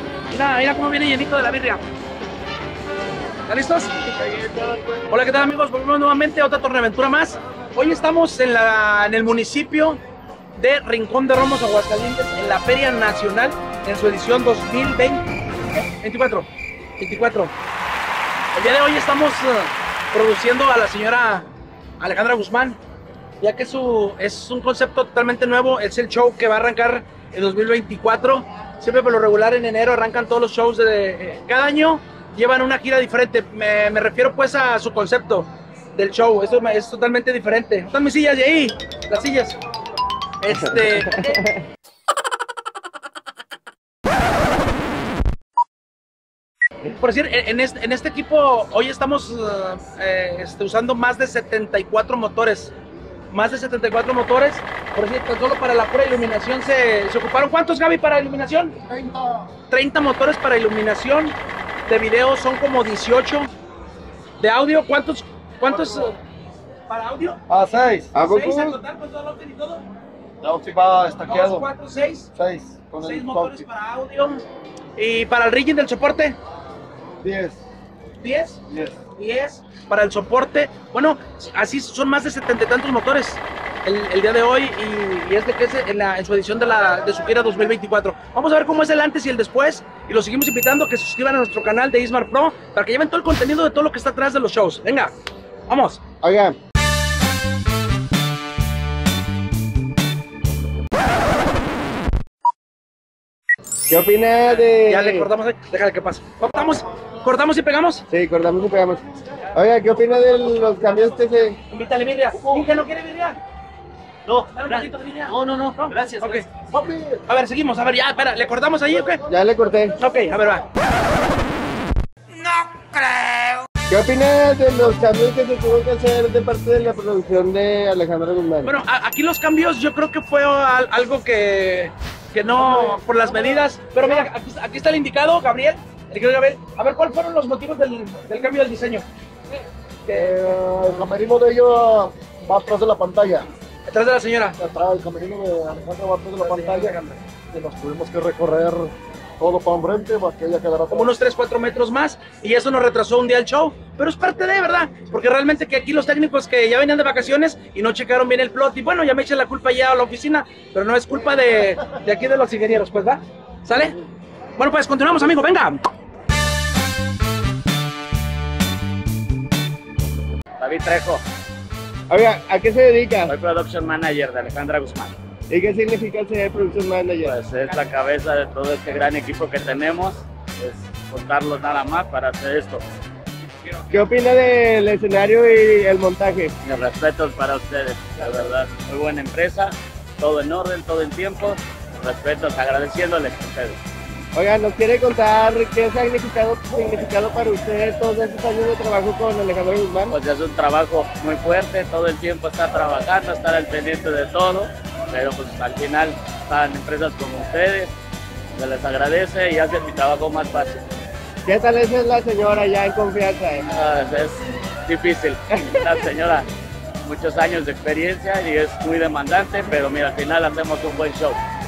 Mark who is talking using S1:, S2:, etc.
S1: Mira, cómo viene llenito de la birria. ¿Están listos? Hola, ¿qué tal amigos? Volvemos nuevamente a otra torneaventura más. Hoy estamos en, la, en el municipio de Rincón de Romos, Aguascalientes, en la Feria Nacional, en su edición 2020. 24. 24. El día de hoy estamos uh, produciendo a la señora Alejandra Guzmán, ya que su, es un concepto totalmente nuevo, es el show que va a arrancar en 2024. Siempre por lo regular en enero arrancan todos los shows de cada año llevan una gira diferente. Me, refiero pues a su concepto del show. Esto es totalmente diferente. Están mis sillas de ahí, las sillas. Este. Por decir, en este, en este equipo hoy estamos eh, este, usando más de 74 motores. Más de 74 motores. Por decir, tan solo para la pura iluminación se, se ocuparon. ¿Cuántos, Gaby, para iluminación?
S2: 30.
S1: 30 motores para iluminación. De video son como 18. De audio, ¿cuántos? ¿Cuántos? uh, para audio?
S2: Ah, 6.
S3: ¿A poco?
S1: ¿Seis en total con todo el outfit y todo?
S2: La última estaqueado.
S1: cuatro, seis.
S2: 6. Con
S1: Seis
S2: el
S1: motores
S2: cockpit.
S1: para audio. Y para el rigging del soporte,
S2: 10.
S1: 10.
S2: 10.
S1: 10 para el soporte. Bueno, así son más de setenta y tantos motores el, el día de hoy y, y es de que es en, la, en su edición de, la, de su gira 2024. Vamos a ver cómo es el antes y el después y los seguimos invitando a que se suscriban a nuestro canal de Ismar Pro para que lleven todo el contenido de todo lo que está atrás de los shows. Venga, vamos.
S3: Oiga, ¿qué opina de...?
S1: Ya le cortamos ahí, déjale que pase. Cortamos, cortamos y pegamos.
S3: Sí, cortamos y pegamos. Oiga, ¿qué opina de los cambios que se...?
S1: Invítale birria. Inge, ¿no quiere birria?
S4: No, no, no, no, gracias.
S1: Ok. A ver, seguimos. A ver, ya, espera, ¿le cortamos ahí o qué?
S3: Ya le corté.
S1: Ok, a ver, va.
S3: ¿Qué opina de los cambios que se tuvo que hacer de parte de la producción de Alejandra Guzmán?
S1: Bueno, a- aquí los cambios yo creo que fue al- algo que, que no, por las medidas. Pero mira, aquí, aquí está el indicado, Gabriel. El. A ver, ¿cuáles fueron los motivos del, del cambio del diseño? Que,
S2: Eh, el camerino de ellos va atrás de la pantalla.
S1: detrás de la señora.
S2: Atrás, el camerino de Alejandra va atrás de la pantalla. Y nos tuvimos que recorrer todo para enfrente para que ella quedara
S1: Como unos 3, 4 metros más. Y eso nos retrasó un día el show. Pero es parte de, ¿verdad? Porque realmente que aquí los técnicos que ya venían de vacaciones y no checaron bien el plot. Y bueno, ya me eché la culpa ya a la oficina. Pero no es culpa de, de aquí de los ingenieros, pues, ¿va? ¿Sale? Bueno, pues continuamos, amigo. Venga.
S4: David Trejo,
S3: Oiga, ¿a qué se dedica?
S4: soy Production Manager de Alejandra Guzmán.
S3: ¿Y qué significa ser production manager?
S4: Pues es la cabeza de todo este gran equipo que tenemos, es contarlos nada más para hacer esto.
S3: ¿Qué opina del escenario y el montaje?
S4: Mis respetos para ustedes, la verdad. Muy buena empresa, todo en orden, todo en tiempo. Respetos, agradeciéndoles a ustedes.
S3: Oiga, ¿nos quiere contar qué ha significado, significado para usted todos estos años de trabajo con Alejandra Guzmán?
S4: Pues es un trabajo muy fuerte, todo el tiempo estar trabajando, estar al pendiente de todo, pero pues al final están empresas como ustedes, se les agradece y hace mi trabajo más fácil.
S3: ¿Qué tal es la señora ya en confianza? eh?
S4: Ah, es difícil, la señora, muchos años de experiencia y es muy demandante, pero mira, al final hacemos un buen show.